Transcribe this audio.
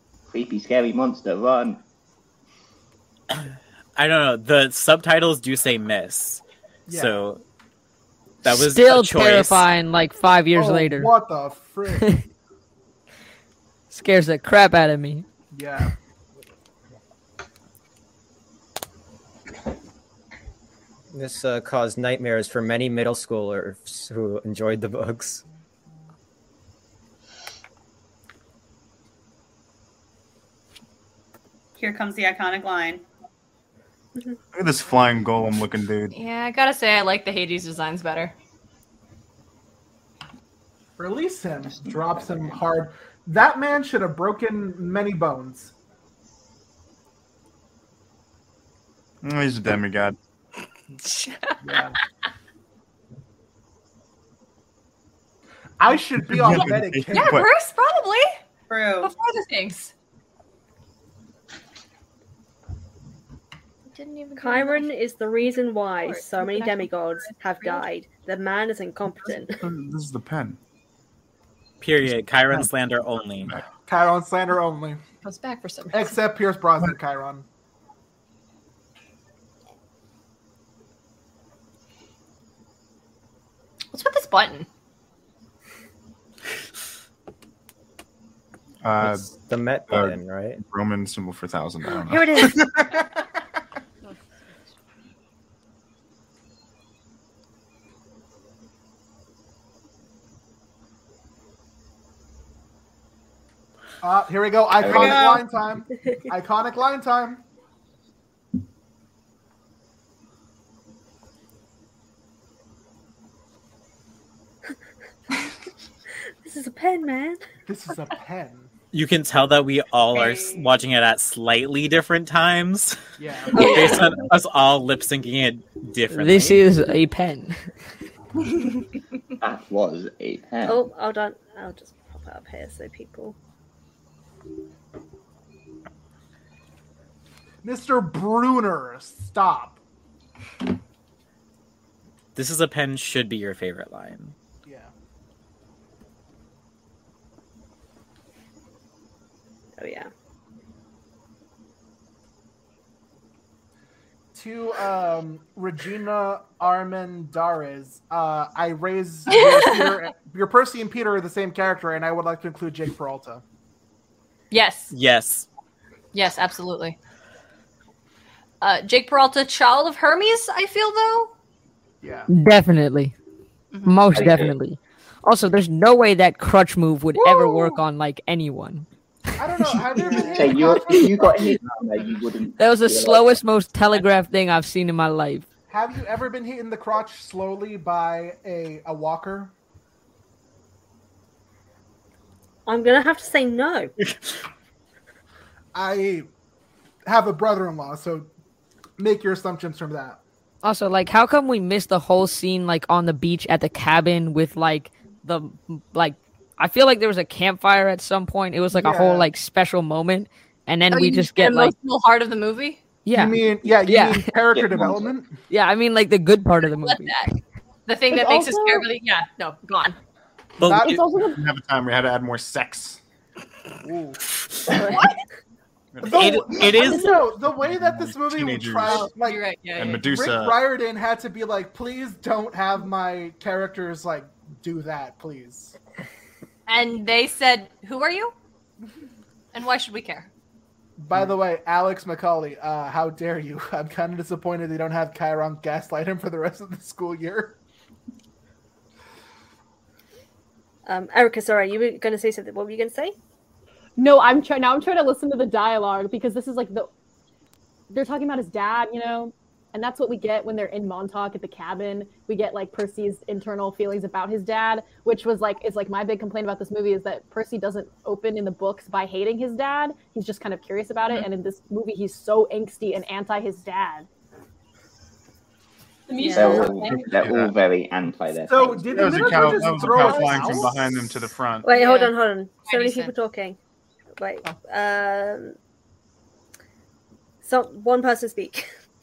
Creepy, scary monster, run. I don't know. The subtitles do say miss, Yeah. so that was still a choice. terrifying. Like five years Oh, later, What the frick? scares the crap out of me. yeah. This uh, caused nightmares for many middle schoolers who enjoyed the books. Here comes the iconic line. Look at this flying golem looking dude. Yeah, I gotta say I like the Hades designs better. Release him. Drops him hard. That man should have broken many bones. Mm, he's a demigod. Yeah. I should be on medication. Yeah, Bruce probably True. before the things. Didn't even. Chiron is the reason why so many International demigods have died. The man is incompetent. This is the pen. Period. Chiron slander only. Chiron slander only. Comes back for some reason. Except Pierce Brosnan, Chiron. What's with this button? Uh, the Met button, right? Roman symbol for thousand. I don't know. Here it is. Uh, here we go. we Iconic go. line time. Iconic line time. This is a pen, man. This is a pen. You can tell that we all are s- watching it at slightly different times, Yeah. based on us all lip syncing it differently. This is a pen. That was a pen. Oh, hold on. I'll just pop it up here so people. Mr. Bruner, stop. this is a pen should be your favorite line. Yeah. Oh yeah. To um, Regina Armendariz, uh, I raise your, Peter, your Percy and Peter are the same character, and I would like to include Jake Peralta. Yes. Yes. Yes, absolutely. Uh, Jake Peralta, Child of Hermes, I feel though. Yeah. Definitely, Mm-hmm. most I agree. definitely. Also, there's no way that crutch move would ever work on like anyone. I don't know. Have you ever Say, hit you, a if conference? you got hit down there, you wouldn't. That was the be alive. slowest, most telegraphed thing I've seen in my life. Have you ever been hit in the crotch slowly by a, a walker? I'm gonna have to say no. I have a brother in law, so make your assumptions from that. Also, like, how come we missed the whole scene, like, on the beach at the cabin with, like, the, like, I feel like there was a campfire at some point. It was, like, a Yeah. whole, like, special moment. And then Oh, we you just mean get, the like, emotional heart of the movie. yeah. You mean yeah? You Yeah. mean character Yeah. development? yeah, I mean, like, the good part of the movie. The thing It's that makes us also- care really yeah, no, gone. But it's also we didn't have a time. We had to add more sex. Ooh. It- it is- no the way that this movie Teenagers. tried like You're right. Yeah, And yeah, yeah. Rick Medusa. Riordan had to be like, please don't have my characters like do that, please. And they said, Who are you? And why should we care? By the way, Alex McCauley, uh, how dare you? I'm kind of disappointed they don't have Chiron gaslight him for the rest of the school year. Um, Erica, sorry, you were going to say something. What were you going to say? No, I'm trying now. I'm trying to listen to the dialogue because this is like the they're talking about his dad, you know, and that's what we get when they're in Montauk at the cabin. We get like Percy's internal feelings about his dad, which was like it's like my big complaint about this movie is that Percy doesn't open in the books by hating his dad. He's just kind of curious about it, and in this movie, he's so angsty and anti his dad. The They're, musical. all, they're all very anti their So things. did That the was a Minutemen cow, just that was a throw cow us flying from out? behind them to the front. Wait, hold Yeah. on, hold on. So many Ninety people talking. Wait. Um, so one person speak.